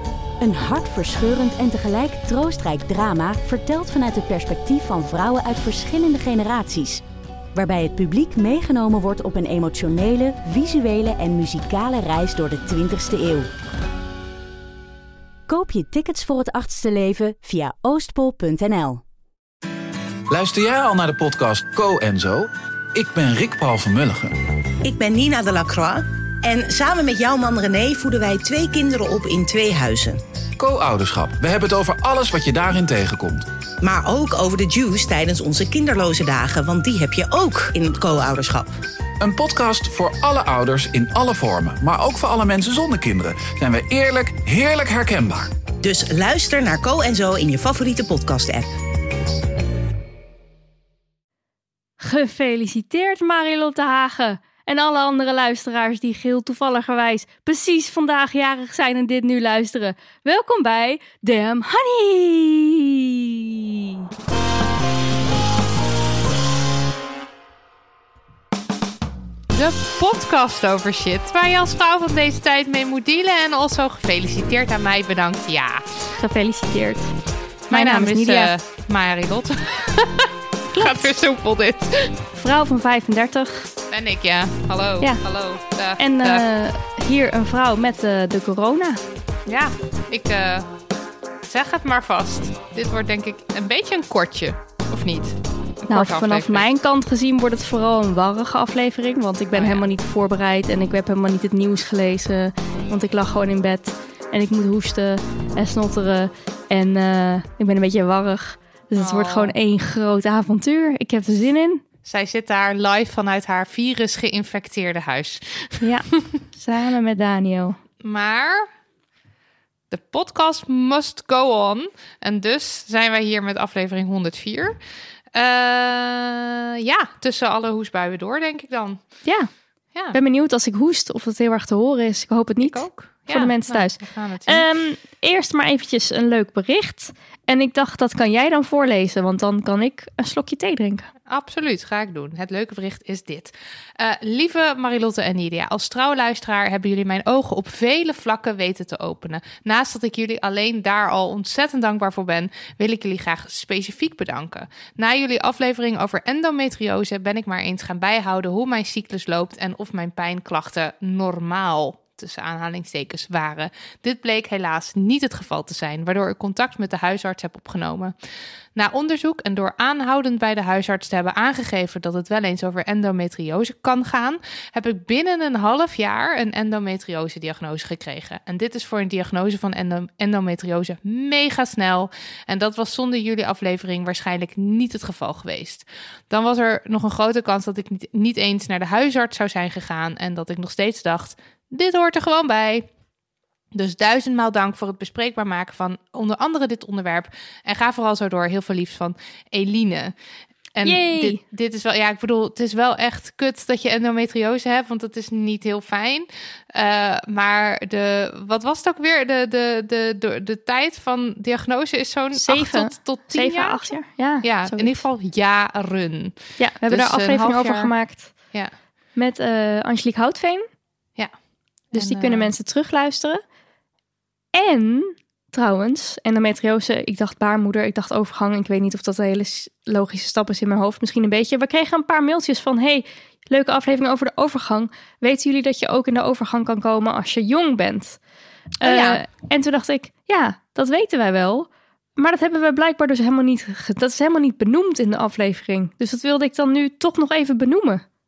Een hartverscheurend en tegelijk troostrijk drama verteld vanuit het perspectief van vrouwen uit verschillende generaties. Waarbij het publiek meegenomen wordt op een emotionele, visuele en muzikale reis door de 20ste eeuw. Koop je tickets voor het achtste leven via oostpol.nl. Luister jij al naar de podcast Co en Zo? Ik ben Rick Paul van Mulligen. Ik ben Nina de Lacroix. En samen met jouw man René voeden wij twee kinderen op in twee huizen. Co-ouderschap. We hebben het over alles wat je daarin tegenkomt. Maar ook over de juice tijdens onze kinderloze dagen, want die heb je ook in het co-ouderschap. Een podcast voor alle ouders in alle vormen, maar ook voor alle mensen zonder kinderen. Zijn we eerlijk, heerlijk herkenbaar. Dus luister naar Co en Zo in je favoriete podcast-app. Gefeliciteerd Marilotte Hagen en alle andere luisteraars die geheel toevalligerwijs precies vandaag jarig zijn en dit nu luisteren. Welkom bij Damn Honey! De podcast over shit waar je als vrouw van deze tijd mee moet dealen. En also gefeliciteerd aan mij, bedankt. Ja, Gefeliciteerd. mijn, naam, is Nidia. Marilot. Gaat weer soepel dit. Vrouw van 35 Ben ik, ja. Hallo. Ja. Hallo. Dag, en dag. eh, hier een vrouw met eh, de corona. Ja, ik eh, zeg het maar vast. Dit wordt denk ik een beetje een kortje, of niet? Een Nou, vanaf aflevering. mijn kant gezien wordt het vooral een warrige aflevering. Want ik ben Oh ja. helemaal niet voorbereid en ik heb helemaal niet het nieuws gelezen. Want ik lag gewoon in bed en ik moet hoesten en snotteren. En ik ben een beetje warrig. Dus het wordt Oh. gewoon één groot avontuur. Ik heb er zin in. Zij zit daar live vanuit haar virus geïnfecteerde huis. Ja, samen met Daniel. Maar de podcast must go on. En dus zijn wij hier met aflevering 104. Eh, ja, tussen alle hoesbuien door, denk ik dan. Ja, Ja, ik ben benieuwd als ik hoest of het heel erg te horen is. Ik hoop het niet. ik ook. Voor de mensen nou, thuis. we gaan het. Ehm, eerst maar eventjes een leuk bericht. En ik dacht, dat kan jij dan voorlezen, want dan kan ik een slokje thee drinken. Absoluut, ga ik doen. Het leuke bericht is dit. Eh, lieve Marilotte en Nidia, als trouwluisteraar hebben jullie mijn ogen op vele vlakken weten te openen. Naast dat ik jullie alleen daar al ontzettend dankbaar voor ben, wil ik jullie graag specifiek bedanken. Na jullie aflevering over endometriose ben ik maar eens gaan bijhouden hoe mijn cyclus loopt en of mijn pijnklachten normaal tussen aanhalingstekens waren. Dit bleek helaas niet het geval te zijn, waardoor ik contact met de huisarts heb opgenomen. Na onderzoek en door aanhoudend bij de huisarts te hebben aangegeven dat het wel eens over endometriose kan gaan, heb ik binnen een half jaar een endometriose-diagnose gekregen. En dit is voor een diagnose van endo- endometriose mega snel. En dat was zonder jullie aflevering waarschijnlijk niet het geval geweest. Dan was er nog een grote kans dat ik niet, niet eens naar de huisarts zou zijn gegaan en dat ik nog steeds dacht: dit hoort er gewoon bij. Dus duizendmaal dank voor het bespreekbaar maken van onder andere dit onderwerp. En ga vooral zo door. Heel veel liefst van Eline. En dit, dit is wel, ja, ik bedoel, het is wel echt kut dat je endometriose hebt, want dat is niet heel fijn. Eh, maar de, wat was het ook weer? De, de, de, de, de tijd van diagnose is zo'n Zeven. acht tot, tot tien Zeven, jaar. acht jaar? Ja, Ja, in ieder geval jaren. Ja, we hebben Dus daar aflevering over gemaakt Ja. met eh Angelique Houtveen. Dus En, die kunnen eh, mensen terugluisteren. En trouwens, endometriose, ik dacht baarmoeder, ik dacht overgang. Ik weet niet of dat een hele logische stap is in mijn hoofd. Misschien een beetje. We kregen een paar mailtjes van, hey, leuke aflevering over de overgang. Weten jullie dat je ook in de overgang kan komen als je jong bent? Oh ja. Eh, en toen dacht ik, ja, dat weten wij wel. Maar dat hebben we blijkbaar dus helemaal niet. Dat is helemaal niet benoemd in de aflevering. Dus dat wilde ik dan nu toch nog even benoemen.